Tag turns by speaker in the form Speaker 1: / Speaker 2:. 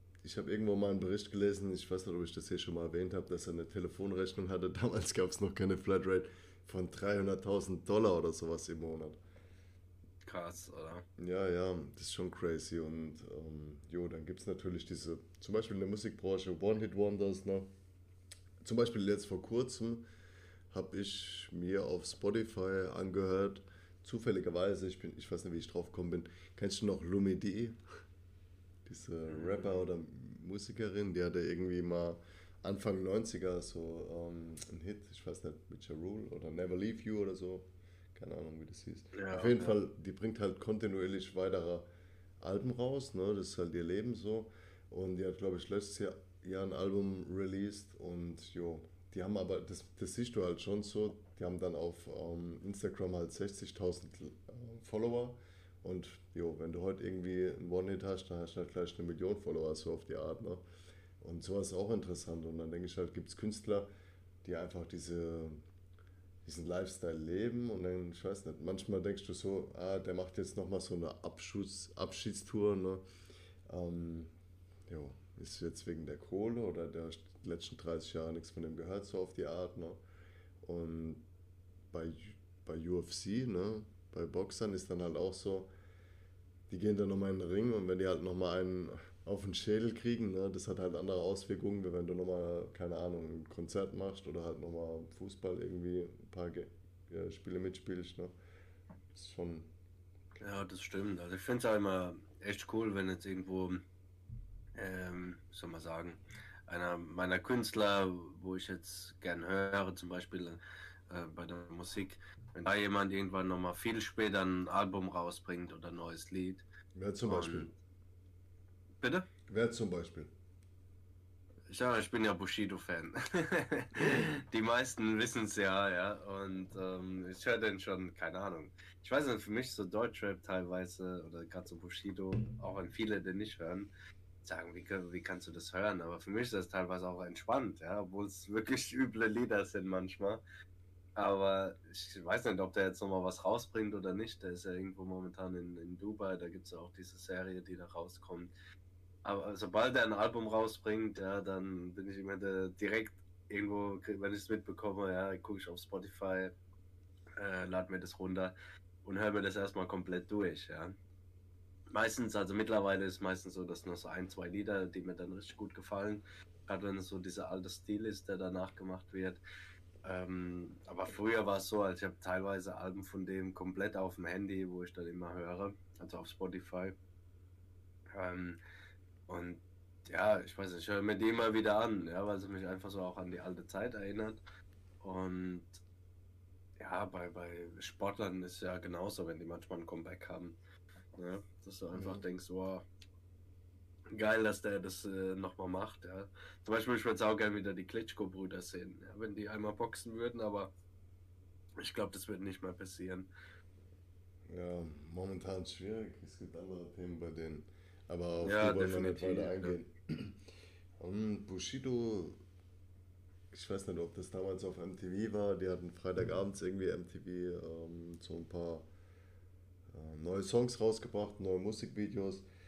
Speaker 1: ich habe irgendwo mal einen Bericht gelesen, ich weiß nicht, ob ich das hier schon mal erwähnt habe, dass er eine Telefonrechnung hatte. Damals gab es noch keine Flatrate von 300.000 Dollar oder sowas im Monat.
Speaker 2: Krass, oder?
Speaker 1: Ja, ja, das ist schon crazy. Und ähm, jo, dann gibt es natürlich diese, zum Beispiel in der Musikbranche One-Hit-Wonders. Ne? Zum Beispiel jetzt vor kurzem habe ich mir auf Spotify angehört, zufälligerweise, ich, bin, ich weiß nicht, wie ich drauf gekommen bin, kennst du noch Lumi D? Diese Rapper oder Musikerin, die hatte irgendwie mal Anfang 90er so ähm, einen Hit, ich weiß nicht, mit Ja Rule oder Never Leave You oder so. Keine Ahnung, wie das hieß.
Speaker 2: Ja,
Speaker 1: Auf jeden
Speaker 2: ja.
Speaker 1: Fall, die bringt halt kontinuierlich weitere Alben raus, ne? das ist halt ihr Leben so. Und die hat, glaube ich, letztes Jahr, Jahr ein Album released und jo, die haben aber, das, das siehst du halt schon so, die haben dann auf ähm, Instagram halt 60.000 äh, Follower und jo, wenn du heute irgendwie einen One-Hit hast, dann hast du halt gleich eine Million Follower, so auf die Art. Ne? Und sowas ist auch interessant und dann denke ich halt, gibt es Künstler, die einfach diese diesen Lifestyle leben und dann, ich weiß nicht, manchmal denkst du so, ah, der macht jetzt nochmal so eine Abschuss, Abschiedstour, ne? Ähm, jo, ist jetzt wegen der Kohle oder der letzten 30 Jahre nichts von dem gehört, so auf die Art, ne? Und bei, bei UFC, ne, bei Boxern ist dann halt auch so, die gehen dann nochmal in den Ring und wenn die halt nochmal einen auf den Schädel kriegen, ne, das hat halt andere Auswirkungen, wie wenn du nochmal, keine Ahnung, ein Konzert machst oder halt nochmal Fußball irgendwie ein paar Ge ja, Spiele mitspielst. Ne. Das ist schon,
Speaker 2: Ja, das stimmt. Also ich finde es auch immer echt cool, wenn jetzt irgendwo, ähm, soll man sagen, einer meiner Künstler, wo ich jetzt gern höre, zum Beispiel äh, bei der Musik, wenn da jemand irgendwann nochmal viel später ein Album rausbringt oder ein neues Lied.
Speaker 1: wer zum
Speaker 2: und-
Speaker 1: Beispiel?
Speaker 2: Bitte?
Speaker 1: Wer zum Beispiel?
Speaker 2: Ja, ich bin ja Bushido-Fan. Die meisten wissen es ja, ja. Und ähm, ich höre den schon, keine Ahnung. Ich weiß nicht, für mich so Deutschrap teilweise oder gerade so Bushido, auch wenn viele den nicht hören, sagen, wie, wie kannst du das hören? Aber für mich ist das teilweise auch entspannt, ja, obwohl es wirklich üble Lieder sind manchmal. Aber ich weiß nicht, ob der jetzt nochmal was rausbringt oder nicht. Der ist ja irgendwo momentan in, in Dubai, da gibt es ja auch diese Serie, die da rauskommt. Aber sobald er ein Album rausbringt, ja, dann bin ich immer der, direkt irgendwo, wenn ich es mitbekomme, ja, gucke ich auf Spotify, äh, lade mir das runter und höre mir das erstmal komplett durch, ja. Meistens, also mittlerweile ist meistens so, dass nur so ein, zwei Lieder, die mir dann richtig gut gefallen, gerade wenn es so dieser alte Stil ist, der danach gemacht wird. Ähm, aber früher war es so, als ich habe teilweise Alben von dem komplett auf dem Handy, wo ich dann immer höre, also auf Spotify. Ähm, und ja, ich weiß nicht, ich höre mir die immer wieder an, ja, weil sie mich einfach so auch an die alte Zeit erinnert. Und ja, bei, bei Sportlern ist ja genauso, wenn die manchmal ein Comeback haben. Ne? Dass du einfach mhm. denkst, wow, geil, dass der das äh, nochmal macht. Ja. Zum Beispiel, ich würde es auch gerne wieder die Klitschko-Brüder sehen, ja, wenn die einmal boxen würden, aber ich glaube, das wird nicht mehr passieren.
Speaker 1: Ja, momentan schwierig. Es gibt andere Themen bei denen. Aber auf ja, die wollen wir nicht weiter eingehen. Ja. Um, Bushido, ich weiß nicht, ob das damals auf MTV war. Die hatten Freitagabends irgendwie MTV ähm, so ein paar äh, neue Songs rausgebracht, neue Musikvideos.